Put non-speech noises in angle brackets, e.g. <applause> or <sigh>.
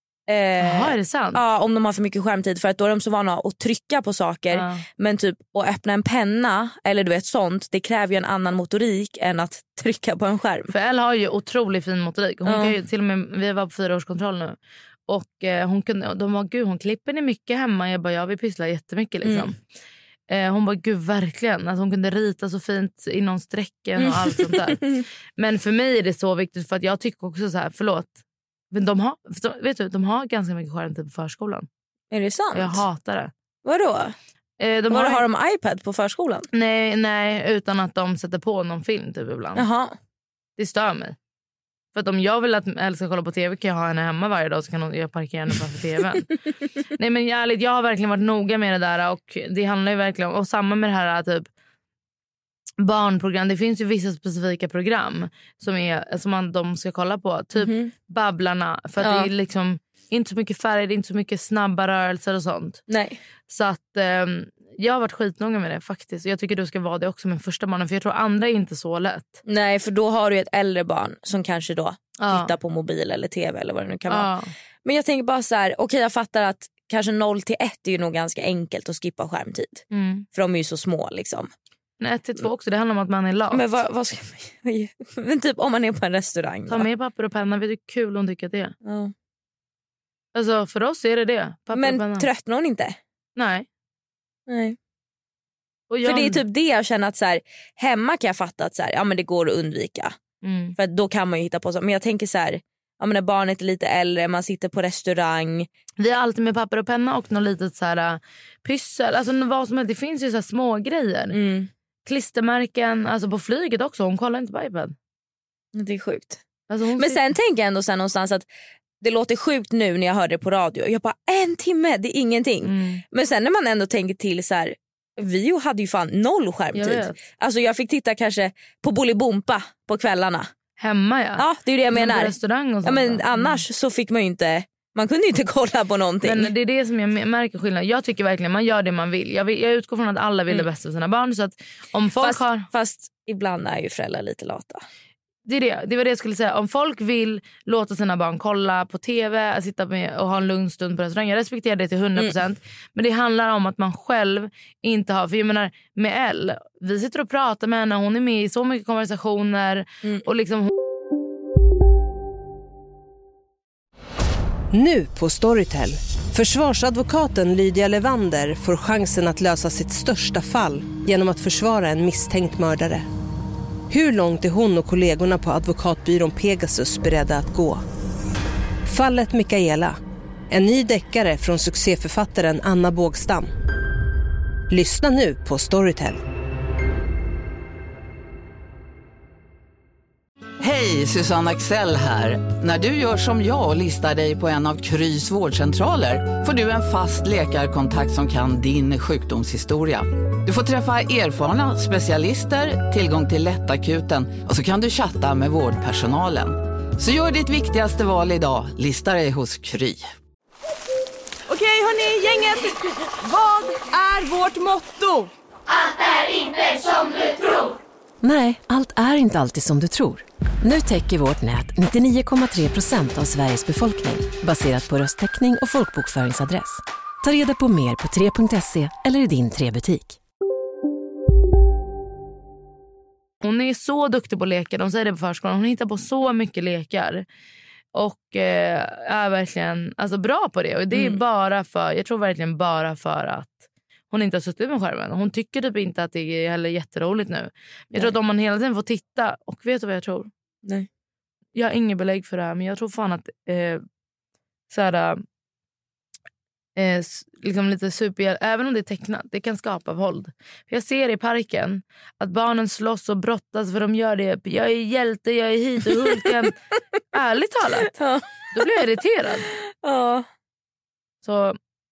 Eh, Jaha, är det sant? Ja, om de har för mycket skärmtid för att då är de så vana att trycka på saker. Ja. Men typ att öppna en penna eller du vet sånt, det kräver ju en annan motorik än att trycka på en skärm. För Elle har ju otroligt fin motorik. Hon Ja. kan ju till och med, vi var på fyraårskontroll nu. Och eh, hon kunde, och de var gud hon klipper ni mycket hemma? Jag bara ja vi pysslar jättemycket Mm. liksom. Eh, hon bara gud verkligen. Alltså, hon kunde rita så fint inom strecken och allt sånt där. <laughs> Men för mig är det så viktigt för att jag tycker också så här, förlåt. Men de har, förstå- vet du, de har ganska mycket skärmtid på förskolan. Är det sant? Jag hatar det. Vadå? Eh, de Var har, har de iPad på förskolan? nej, nej, utan att de sätter på någon film typ ibland. Jaha. Det stör mig. För att om jag vill att Elle ska kolla på tv kan jag ha henne hemma varje dag så kan hon- jag parkera henne framför <laughs> tvn. Nej men ärligt, jag har verkligen varit noga med det där och det handlar ju verkligen om, och samma med det här typ barnprogram. Det finns ju vissa specifika program som, är, som man, de ska kolla på. Typ Mhm. Babblarna. För att Ja. det är liksom inte så mycket färg, det är inte så mycket snabba rörelser och sånt. Nej. Så att ehm, jag har varit skitnoga med det faktiskt. Jag tycker du ska vara det också med första barnen för jag tror andra är inte så lätt. Nej, för då har du ju ett äldre barn som kanske då Ja. tittar på mobil eller tv eller vad det nu kan vara. Ja. Men jag tänker bara så här, okej jag fattar att kanske 0 till 1 är ju nog ganska enkelt att skippa skärmtid. Mm. För de är ju så små liksom. Men ett till två också, det handlar om att man är lat. Men vad, vad ska man <laughs> Men typ om man är på en restaurang. Ta då. med papper och penna, vet du hur kul hon tycker att det är? Ja. Alltså för oss är det det. Papper och penna. Men tröttnar hon inte? Nej. Nej. Och För jag... det är typ det jag känner att så här, hemma kan jag fatta att så här, ja, men det går att undvika. Mm. För att då kan man ju hitta på så. Men jag tänker så här, ja, men när barnet är lite äldre, man sitter på restaurang. Vi har alltid med papper och penna och något litet så här, äh, pyssel. Alltså vad som helst. Det finns ju så här små grejer. Mm. Klistermärken, alltså på flyget också. Hon kollar inte på iPad. Det är sjukt. Alltså, hon Men ser- sen tänker jag ändå så här någonstans att det låter sjukt nu när jag hörde det på radio. Jag bara en timme, det är ingenting. Mm. Men sen när man ändå tänker till så här, vi hade ju fan noll Jag skärmtid. vet. Alltså jag fick titta kanske på Bolibompa på kvällarna. Hemma ja. Ja, det är ju det jag Men Mm. på menar. Restaurang och Ja, sånt. men då. annars så fick man ju inte, man kunde ju inte <laughs> kolla på någonting. Men det är det som jag m- märker skillnad. Jag tycker verkligen man gör det man vill. Jag, vill, jag utgår från att alla vill Mm. det bästa för sina barn. Så att om folk fast, har... fast ibland är ju föräldrar lite lata. <laughs> Det, är det. det var det jag skulle säga. Om folk vill låta sina barn kolla på tv sitta med och ha en lugn stund på restaurang, jag respekterar det till 100%. Men det handlar om att man själv inte har... För jag menar, med Elle, vi sitter och pratar med henne, hon är med i så mycket konversationer. Mm. Och liksom, hon, Nu på Storytel. Försvarsadvokaten Lydia Levander får chansen att lösa sitt största fall genom att försvara en misstänkt mördare. Hur långt är hon och kollegorna på advokatbyrån Pegasus beredda att gå? Fallet Mikaela. En ny deckare från succéförfattaren Anna Bågstam. Lyssna nu på Storytel. Hej, Susanne Axel här. När du gör som jag och listar dig på en av Krys vårdcentraler får du en fast läkarkontakt som kan din sjukdomshistoria. Du får träffa erfarna specialister, tillgång till lättakuten och så kan du chatta med vårdpersonalen. Så gör ditt viktigaste val idag, lista dig hos Kry. Okej hörni, gänget. Vad är vårt motto? Nej, allt är inte alltid som du tror. Nu täcker vårt nät 99,3 procent av Sveriges befolkning baserat på röstteckning och folkbokföringsadress. Ta reda på mer på 3.se eller i din 3-butik. hon är så duktig på lekar, de säger det på förskolan. Hon hittar på så mycket lekar. Och eh, är verkligen alltså, bra på det. Och det är Mm. bara för, jag tror verkligen bara för att hon inte har suttit med skärmen. Hon tycker typ inte att det är heller jätteroligt nu. Jag Nej. tror att om man hela tiden får titta, och vet du vad jag tror? Nej. Jag har inget belägg för det här men jag tror fan att eh, så här, eh, s- liksom lite superhjälte, även om det är tecknat, det kan skapa våld. För jag ser i parken att barnen slåss och brottas för de gör det. Jag är hjälte, jag är hit <laughs> och Hulken. Ärligt Ja. talat, då blir jag irriterad. Ja. Så